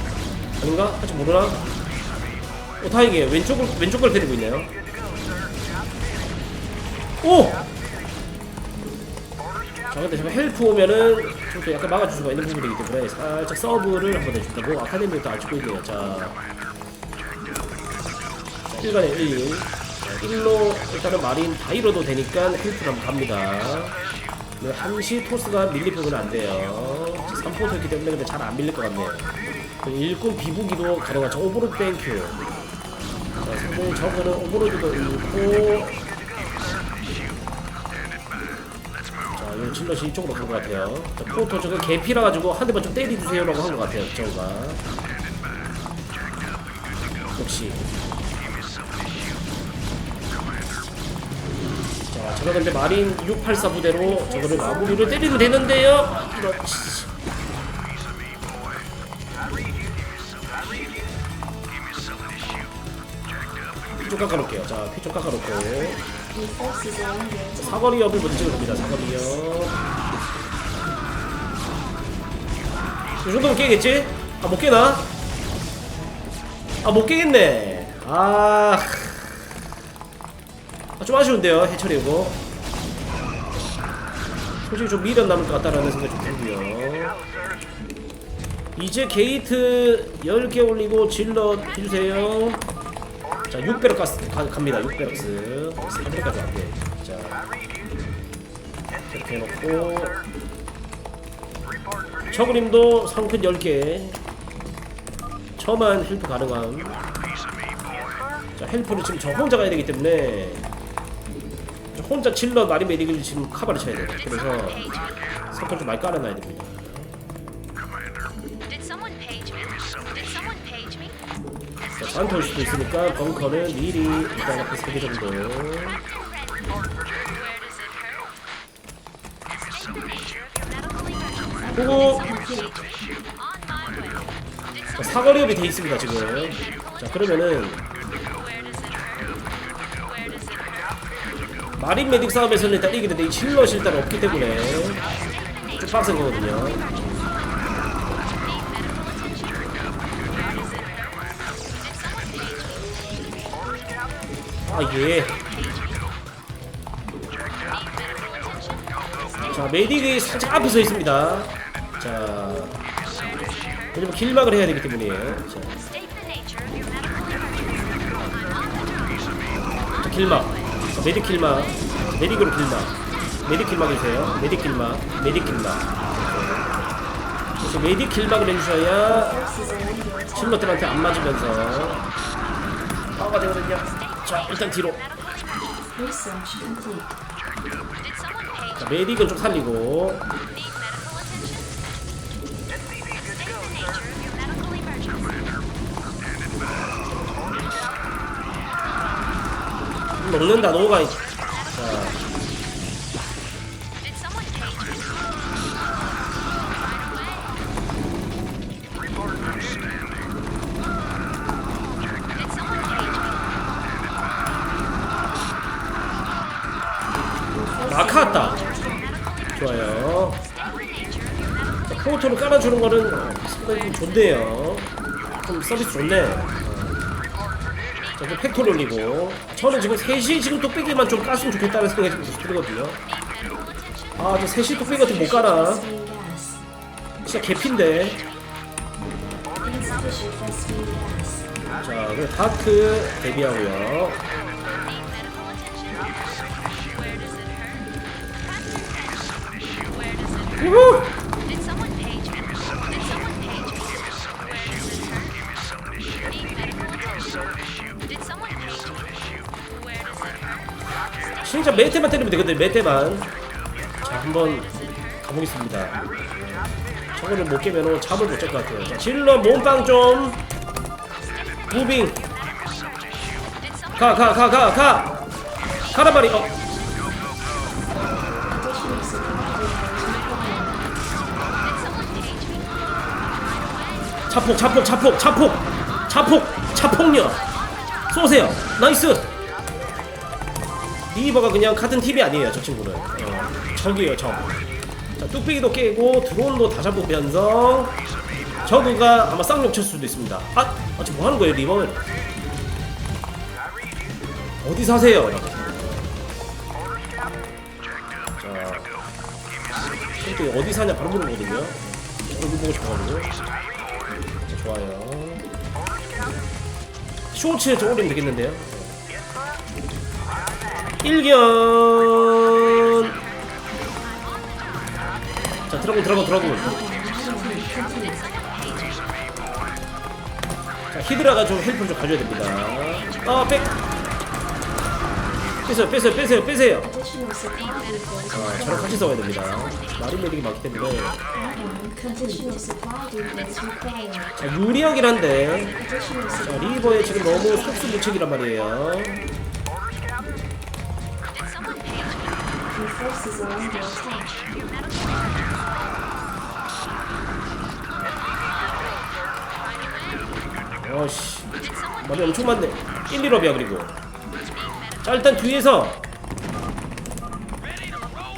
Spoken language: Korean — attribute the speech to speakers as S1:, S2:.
S1: 아닌가? 아직 모르나? 어 다행이에요. 왼쪽을 왼쪽 걸 데리고 있네요. 오! 자 근데 제가 헬프 오면은 좀또 약간 막아줄 수가 있는 부분이기 때문에 살짝 서브를 한번 해준다고 아카데미부터 안 찍고 있네요 자 1간에 1 자, 1로 일단은 마린 다이로도 되니까 헬프를 한번 갑니다. 네, 한시 토스가 부분은 안 돼요. 3포트였기 때문에 근데 잘 안 밀릴 것 같네요. 일꾼 비부기도 가능하죠. 오버로드 땡큐. 자, 상당히 저거는 오버로드도 있고 질럿이 이쪽으로 간 것 같아요. 자, 포토 저거 개피라 가지고 한 대만 좀 때리주세요라고 한 것 같아요. 저거가. 역시. 자, 제가 근데 마린 684 부대로 저거를 마무리를 때리면 되는데요. 그렇지. 피좀 깎아놓을게요. 자, 피좀 깎아놓고. 사거리 옆을 먼저 찍어줍니다. 사거리 옆. 이 정도면 깨겠지? 아, 못 깨나? 아, 못 깨겠네. 아. 아, 좀 아쉬운데요, 해철이 이거. 솔직히 좀 미련 남을 것 같다라는 생각이 좀 들고요. 이제 게이트 10개 올리고 질러 해주세요. 자, 6배럭 가스, 가, 갑니다. 6배럭스. 3배럭까지 안 돼. 자, 이렇게 해놓고. 저그림도 성큰 10개. 저만 헬프 가능함. 자, 헬프를 지금 저 혼자 가야 되기 때문에. 저 혼자 질러 마리 메딕을 지금 카바를 쳐야 돼요. 그래서 성큰 좀 많이 깔아놔야 됩니다. 올 수도 있으니까 벙커는 미리 일단 앞에 3개 정도.
S2: Someone
S1: 사거리업이 돼 있습니다 지금. 자 그러면은? 마린 메딕 싸움에서는 일단 이기는데 이 칠럿이 일단 없기 때문에 좀 빡센 거거든요. 아 예. 자 메딕이 살짝 앞에 서 있습니다. 자 왜냐면 길막을 해야 되기 때문이에요 자, 길막. 자, 메딕 길막. 메딕으로 길막. 메딕 길막이세요. 메딕 길막. 메딕 길막. 메딕 길막을 해주셔야. 킬러들한테 안 맞으면서. 파워가 되거든요 자 일단 뒤로 자 메딕은 좀 살리고. 먹는다 노가 자, 포토로 깔아주는 거는 어, 상당히 좀 좋네요. 좀 서비스 좋네. 좀 팩토리 올리고. 저는 지금 3시 지금 뚝배기만 좀 깠으면 좋겠다는 생각이 좀 계속 들거든요. 아저 3시 뚝배기 같은 거못 깔아. 진짜 개핀데. 자 그리고 다크 데뷔하고요.
S2: medical
S1: 진짜 메테만 때리면 되거든요 메테만. 자 한번 가보겠습니다. 저거를 못 깨면 잠을 못 잘 것 같아요. 자 질러 몸빵 좀. 무빙. 가 가 가 가 가. 가란 말이 어. 자폭 자폭 자폭 자폭. 자폭 자폭력 쏘세요. 나이스 리버가 그냥 같은 팀이 아니에요 저 친구는. 어, 적이에요 적. 자, 뚝배기도 깨고 드론도 다 잡으면서 저그가 아마 쌍욕 쳤을 수도 있습니다. 아! 아 지금 뭐하는 거예요 리버 어디 사세요? 자또 어디 사냐 바로 물어보거든요. 얼굴 보고 싶어가지고. 자, 좋아요. 쇼츠 좀 올리면 되겠는데요 1견. 자 드라군 드라군 드라군. 자 히드라가 좀 헬프를 좀 가져야 됩니다. 아백. 빼세요 빼세요 빼세요 빼세요. 아 저랑 같이 싸워야 됩니다. 마린 메딕이 많기 때문에. 자 유리하긴 한데. 자 리버에 지금 너무 속수무책이란 말이에요
S3: forces are under attack.
S1: 어씨 말이 엄청 많네. 1, 1업이야 그리고. 자 일단 뒤에서.